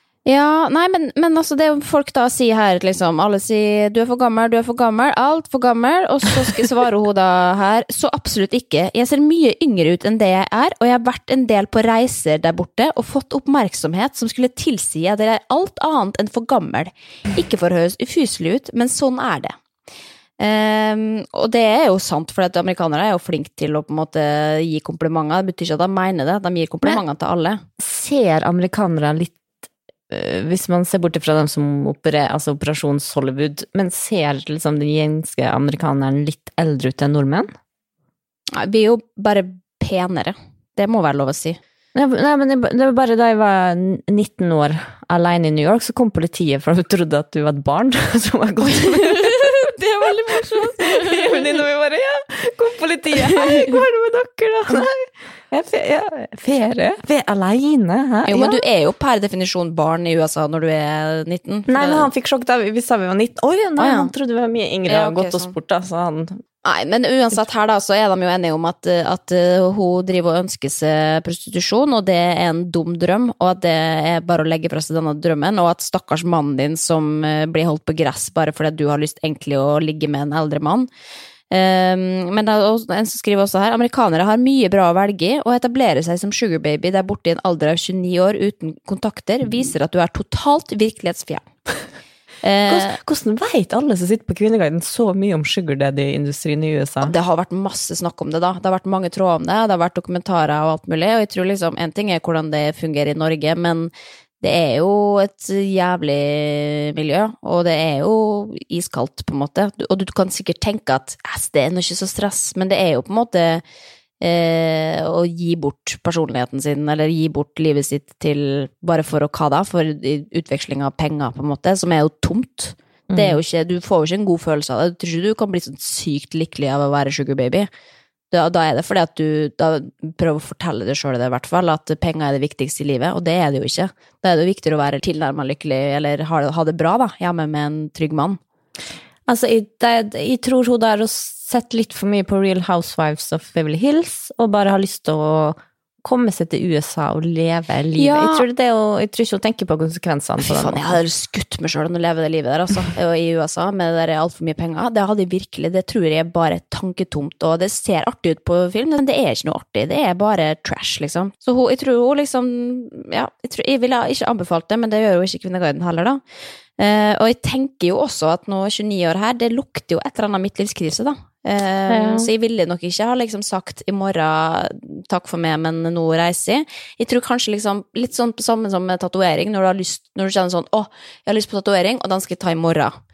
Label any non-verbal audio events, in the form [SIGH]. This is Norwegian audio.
Ja, nei, men, men altså det folk da sier her, liksom Alle sier 'du er for gammel, du er for gammel', altfor gammel, og så skal svare hun da her Så absolutt ikke. Jeg ser mye yngre ut enn det jeg er, og jeg har vært en del på reiser der borte og fått oppmerksomhet som skulle tilsi at jeg er alt annet enn for gammel. Ikke for å høres ufyselig ut, men sånn er det. Um, og det er jo sant, for amerikanere er jo flinke til å på en måte gi komplimenter. Det betyr ikke at de mener det, de gir komplimenter til alle. Ser amerikanere litt Hvis man ser bort fra dem som opererer, altså Operasjons-Hollywood, men ser liksom den jenske amerikaneren litt eldre ut enn nordmenn? Nei, Vi er jo bare penere. Det må være lov å si. Nei, nei, men det det var bare da jeg var 19 år alene i New York, så kom politiet for de trodde at du var et barn [LAUGHS] som var gått [LAUGHS] [LAUGHS] Det er veldig morsomt. [LAUGHS] Venninna mi bare Ja, kom politiet. [LAUGHS] Hei, hva er det med dere, da? Nei. Er ferie? Fe alene? Hæ? Jo, men ja. du er jo per definisjon barn i USA når du er 19. Nei, men han fikk sjokk da vi sa vi var 19. Oi, nei, ah, ja. han trodde vi var mye yngre Ja, og gått oss sånn. bort, da, så han Nei, men uansett her da, så er de jo enige om at, at uh, hun driver og ønsker seg prostitusjon, og det er en dum drøm, og at det er bare å legge fra seg denne drømmen, og at stakkars mannen din som uh, blir holdt på gress bare fordi du har lyst egentlig å ligge med en eldre mann. Um, men også, en som skriver også her, amerikanere har mye bra å velge i, og etablere seg som sugar baby der borte i en alder av 29 år uten kontakter, viser at du er totalt virkelighetsfjern. [LAUGHS] Eh, Hvordan, hvordan vet alle som sitter på Kvinneguiden så mye om sugar daddy-industrien i USA? Det har vært masse snakk om det, da. Det har vært mange tråder om det, det har vært dokumentarer og alt mulig, og jeg tror liksom En ting er hvordan det fungerer i Norge, men det er jo et jævlig miljø, og det er jo iskaldt, på en måte. Og du kan sikkert tenke at "Æs, det er nå ikke så stress, men det er jo på en måte eh, å gi bort personligheten sin, eller gi bort livet sitt til bare for å hva da? For utveksling av penger, på en måte, som er jo tomt. Det er jo ikke, du får jo ikke en god følelse av det. Jeg tror ikke du kan bli sånn sykt lykkelig av å være sugar baby. Da, da er det fordi at du da prøver å fortelle deg sjøl det, i hvert fall, at penger er det viktigste i livet, og det er det jo ikke. Da er det jo viktigere å være tilnærma lykkelig, eller ha, ha det bra, da, hjemme med en trygg mann. Altså, jeg, det, jeg tror hun der har sett litt for mye på Real Housewives of Beverly Hills, og bare har lyst til å komme seg til USA og leve livet. Ja. Jeg, tror det å, jeg tror ikke hun tenker på konsekvensene på faen, jeg hadde skutt meg sjøl å leve det livet der, altså, i USA, med det der altfor mye penger. Det hadde jeg virkelig, det tror jeg er bare tanketomt, og det ser artig ut på film, men det er ikke noe artig, det er bare trash, liksom. Så hun, jeg tror hun liksom, ja, jeg, tror, jeg ville ikke anbefalt det, men det gjør jo ikke Kvinneguiden heller, da. Eh, og jeg tenker jo også at nå 29 år her, det lukter jo et eller annet midtlivskrise, da. Uh, Ja. Så jeg ville nok ikke ha liksom sagt i morgen takk for meg, men nå reiser jeg. Jeg tror kanskje liksom litt sånn på samme som med tatovering, når du har lyst, når du kjenner sånn å, jeg har lyst på tatovering, og den skal jeg ta i morgen.